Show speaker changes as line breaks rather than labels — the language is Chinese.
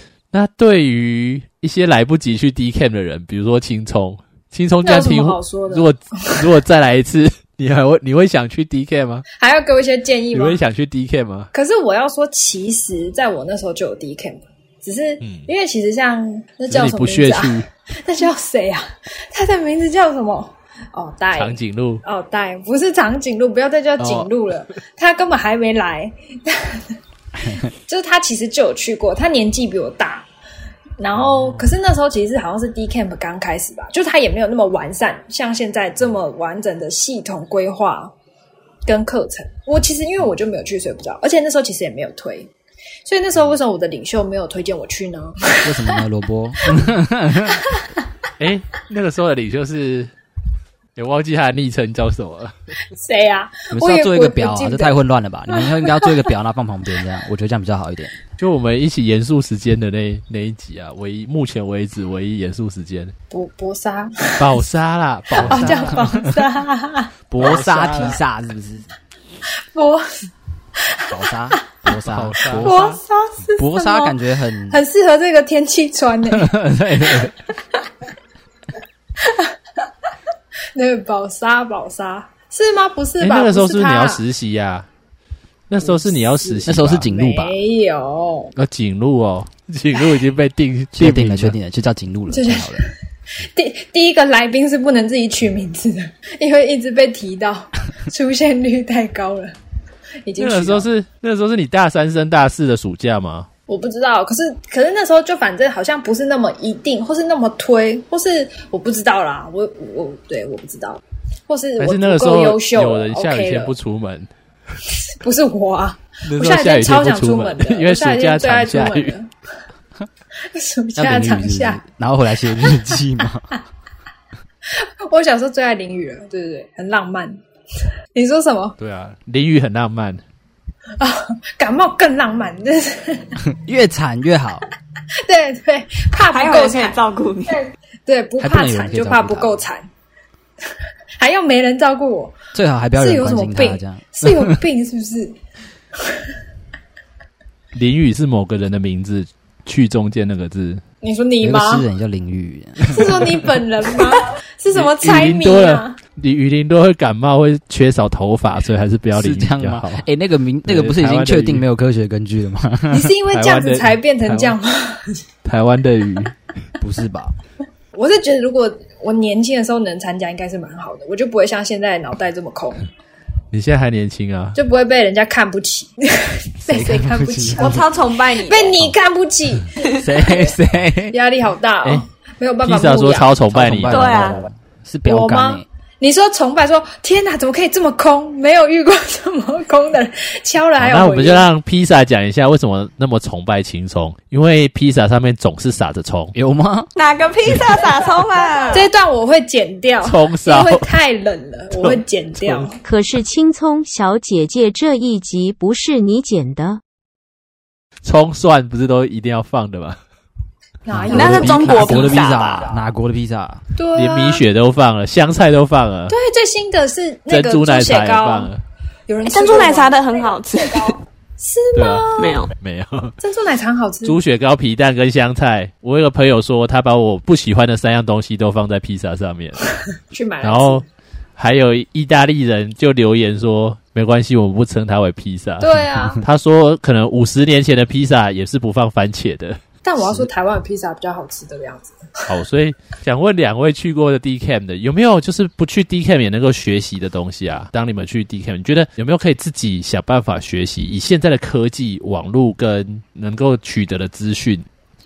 那对于一些来不及去 D Cam 的人，比如说青葱，青葱居
那有
然
什
评
么
估
好，说的
如？果如果再来一次，你还会你会想去 D Cam 吗？
还要给我一些建议
你
吗？
会想去 D Cam 吗？
可是我要说，其实在我那时候就有 D camp，只是因为其实像那
只是
叫
你
什么
不
名
屑
字
去
啊？那叫谁啊？ 他的名字叫什么？哦，戴
长颈鹿。
哦，戴不是长颈鹿，不要再叫
哦
颈鹿了，他根本还没来。 就是他其实就有去过，他年纪比我大，然后
哦
可是那时候其实好像是 D camp 刚开始吧，就是他也没有那么完善，像现在这么完整的系统规划跟课程。我其实因为我就没有去，所以不知道，而且那时候其实也没有推。所以那时候为什么我的领袖没有推荐我去呢？
为 什么呢？萝卜，
哎、那个时候的领袖是，也忘记他的昵称叫什么了。
谁呀、啊？
你们
我
是
也
要做一个
我也不
表
记
啊？
得
这太混乱了吧？你们以后应该要做一个表，然后放旁边这样，我觉得这样比较好一 点。
就我们一起严肃时间的那那一集啊，唯一目前为止唯一严肃时间，
博博莎，
宝沙啦，宝
哦，叫
沙，
博 莎，
薄纱披萨是不是？
博
薄 纱，薄纱，
薄纱
薄
博莎是
薄
什
纱
么
感觉很
很适合这个天气穿呢、
对对
那个宝沙，宝沙是吗？不是
哎、
吧？
那个时候是不
不
是你
他
要实习呀、那时候是你要实习吧，
那时候是景路吧？
没有，
呃景路哦，景路已经被定
确定
定
了，确
名
定了，就叫景路了，
就是
太好 了。
第第一个来宾是不能自己取名字的， 因为一直被提 到，出现率太高了。已经
那
取
个时候
了，
是那个时候是你大三升大四的暑假吗？
我不知道，可是可是那时候就反正好像不是那么一定，或是那么推，或是我不知道啦，我我对我不知道，或是
还
我
是那个时
不够
候
优秀
有
了
人下雨
OK
天
了
不出门？
不是我啊，
那
我
时候
下雨天
下雨天
超
不
想出
门
门 的，，
因为
我
暑
下雨
假
天最爱
常
出
下
门
雨。
的。暑假
要等淋雨
常
是不
下
是，然后回来写日记 嘛。
我小时候最爱淋雨了，对对对，很浪漫。 你说什么？
对啊，淋雨很浪漫。
感冒更浪漫， 就是
越惨越好，
对对，怕
还有
不够
人可以
惨，
照顾你。
对，不
还不
怕
能有人
惨
可以
就
照顾
怕
他
不够惨， 还要没人照顾我，
最好还不要有
是
人
有什
关
么
心他
病
这样。？
是有病是不是？
淋雨是某个人的名字，去中间那个字。
你说你
有一个
吗
诗？人叫林雨，
是说你本人 吗？是什么猜
雨淋
谜
多了
啊？，
你雨淋多会感冒，会缺少头发，所以还是不要淋
是
雨
这样
比较
吗
好。？
哎，那个名那
对
个不是已
台湾
经
的
确定
雨
没有科学根据了吗？
你是因为这样子才变成这样吗？
台湾的 雨，
不是吧？
我是觉得，如果我年轻的时候能参加，应该是蛮好的，我就不会像现在脑袋这么空，
你现在还年轻啊，
就不会被人家看不起， 被谁看不起？哦
我超崇拜你，
被你看不起，
谁谁？
压力好大
哎
哦。没有办
披
法
萨
牧
说
羊。
超崇拜你，
对啊，
是标杆、
我吗
欸。
你说崇拜说，天哪，怎么可以这么空？没有遇过这么空的人，敲了还有
那
回应。
我们就让披萨讲一下为什么那么崇拜青葱，因为披萨上面总是撒着葱，
有吗？
哪个披萨撒葱 啊？
这一段我会剪掉，
葱烧
哦因为太冷了，我会剪掉。
可是青葱小姐姐这一集不是你剪的。
葱蒜不是都一定要放的吗？
哪有
哎你那是中国
哪的
披
披
萨
萨，哪国的披萨？
对、啊、
连米？雪都放了，香菜都放了，
对，最新的是那
珍
个
珠奶
血
茶也
糕，
放了，
有人吃
哎珍珠
过吗
奶茶的很好 吃，
是
对啊
吗？，
没有
没有。
珍珠奶茶很好吃，
猪血糕、皮蛋跟香菜。我有个朋友说，他把我不喜欢的三样东西都放在披萨上面，
去买来吃。
然后还有意大利人就留言说，没关系，我们不称它为披萨。
对 啊，
他说，可能五十年前的披萨也是不放番茄 的。
但我要说台湾的披萨比较好吃的样子。
好，所以想问两位去过的 D Cam 的，有没有就是不去 D Cam 也能够学习的东西啊？当你们去 D Cam，你觉得有没有可以自己想办法学习？以现在的科技、网络跟能够取得的资讯，